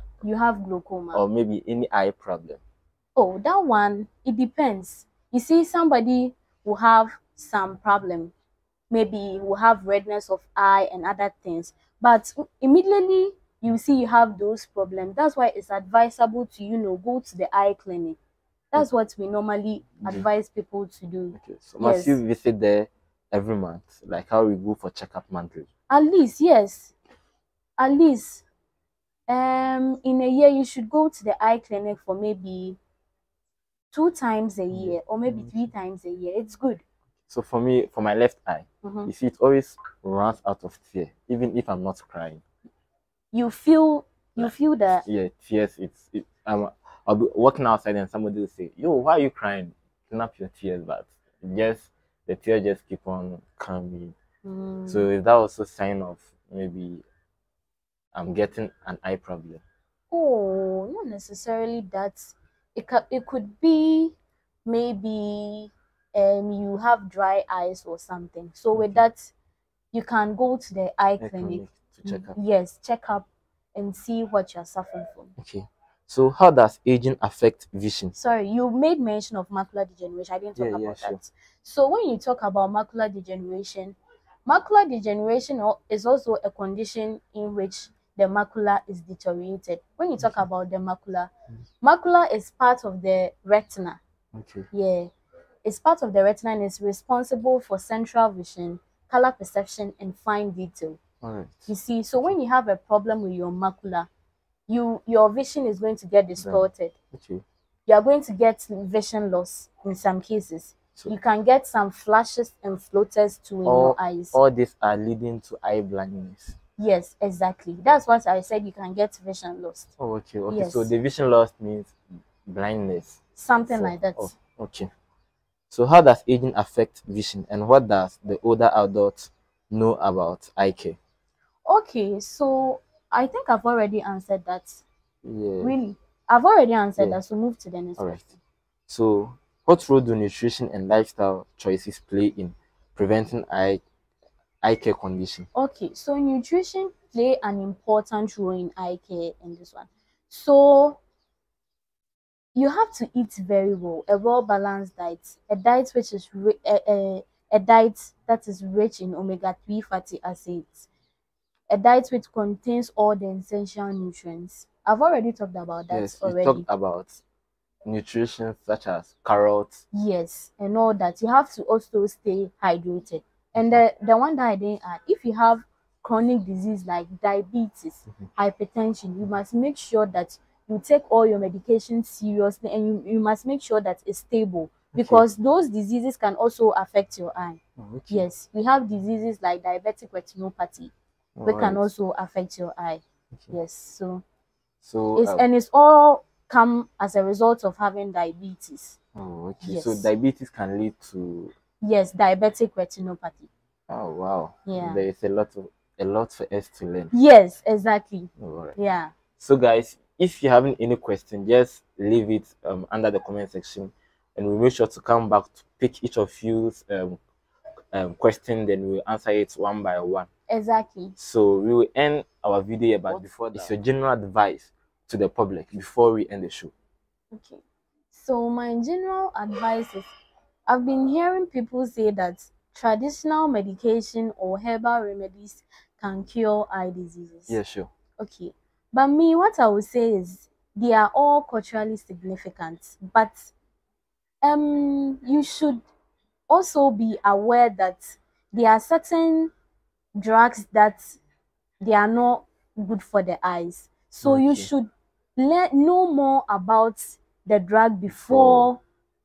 You have glaucoma. or maybe any eye problem? Oh, that one, it depends. You see, somebody will have some problem. Maybe will have redness of eye and other things. But immediately you see you have those problems. That's why it's advisable to, you know, go to the eye clinic. That's what we normally Mhm. advise people to do. Okay. So, must Yes. you visit there every month? Like how we go for checkup monthly? At least, yes. At least um in a year you should go to the eye clinic for maybe two times a year or maybe Mhm. three times a year. It's good. So, for me, for my left eye, Mhm. you see, it always runs out of tear, even if I'm not crying. you feel you feel that yeah, tears. It's it, I'm, I'll be walking outside and somebody will say, "Yo, why are you crying? Clean up your tears." But just the tears just keep on coming. mm, So is that also sign of maybe I'm getting an eye problem? oh not necessarily that it could it could be maybe um you have dry eyes or something so with that you can go to the eye Eye clinic clinic to check up. yes check up and see what you're suffering from Okay. So how does aging affect vision? sorry you made mention of macular degeneration i didn't talk Yeah, yeah, about sure. that so when you talk about macular degeneration macular degeneration is also a condition in which the macula is deteriorated when you talk about the macula macula is part of the retina Okay. yeah it's part of the retina and is responsible for central vision color perception and fine detail All right. you see so when you have a problem with your macula you your vision is going to get distorted Okay. you are going to get vision loss in some cases. So You can get some flashes and floaters too in all, your eyes. all these are leading to eye blindness. Yes, exactly. That's what I said. You can get vision loss, Oh, okay. Okay. So the vision loss means blindness. something for- like that. Oh, okay. So how does aging affect vision, and what does the older adult know about eye care? Okay, so I think I've already answered that. Yeah. Really, I've already answered Yeah. that. So move to the next All right. question. So, what role do nutrition and lifestyle choices play in preventing eye eye care condition? Okay, so nutrition play an important role in eye care in this one. So you have to eat very well, a well balanced diet, a diet which is a, a, a diet that is rich in omega three fatty acids, a diet which contains all the essential nutrients. I've already talked about that yes, you already. talked about nutrition such as carrots. Yes, and all that. You have to also stay hydrated. And the, the one that I didn't add, if you have chronic disease like diabetes, Mhm. hypertension, you must make sure that you take all your medication seriously and you, you must make sure that it's stable because those diseases can also affect your eye. Oh, okay. Yes, we have diseases like diabetic retinopathy, which can also affect your eye. Okay. Yes, so So, it's um, and it's all come as a result of having diabetes. oh, okay. So diabetes can lead to. Yes, diabetic retinopathy. Oh wow. Yeah. There is a lot of a lot for us to learn. Yes, exactly. All right. Yeah. So guys, if you having any question, just leave it um, under the comment section, and we'll make sure to come back to pick each of you's um, um, question, then we'll answer it one by one. Exactly. So we will end our video here, but before that, it's your general advice to the public before we end the show. Okay. So my general advice is I've been hearing people say that traditional medication or herbal remedies can cure eye diseases. Yeah, sure. Okay. But me, what I would say is they are all culturally significant, but um you should also be aware that there are certain drugs that they are not good for the eyes. So you should let know more about the drug before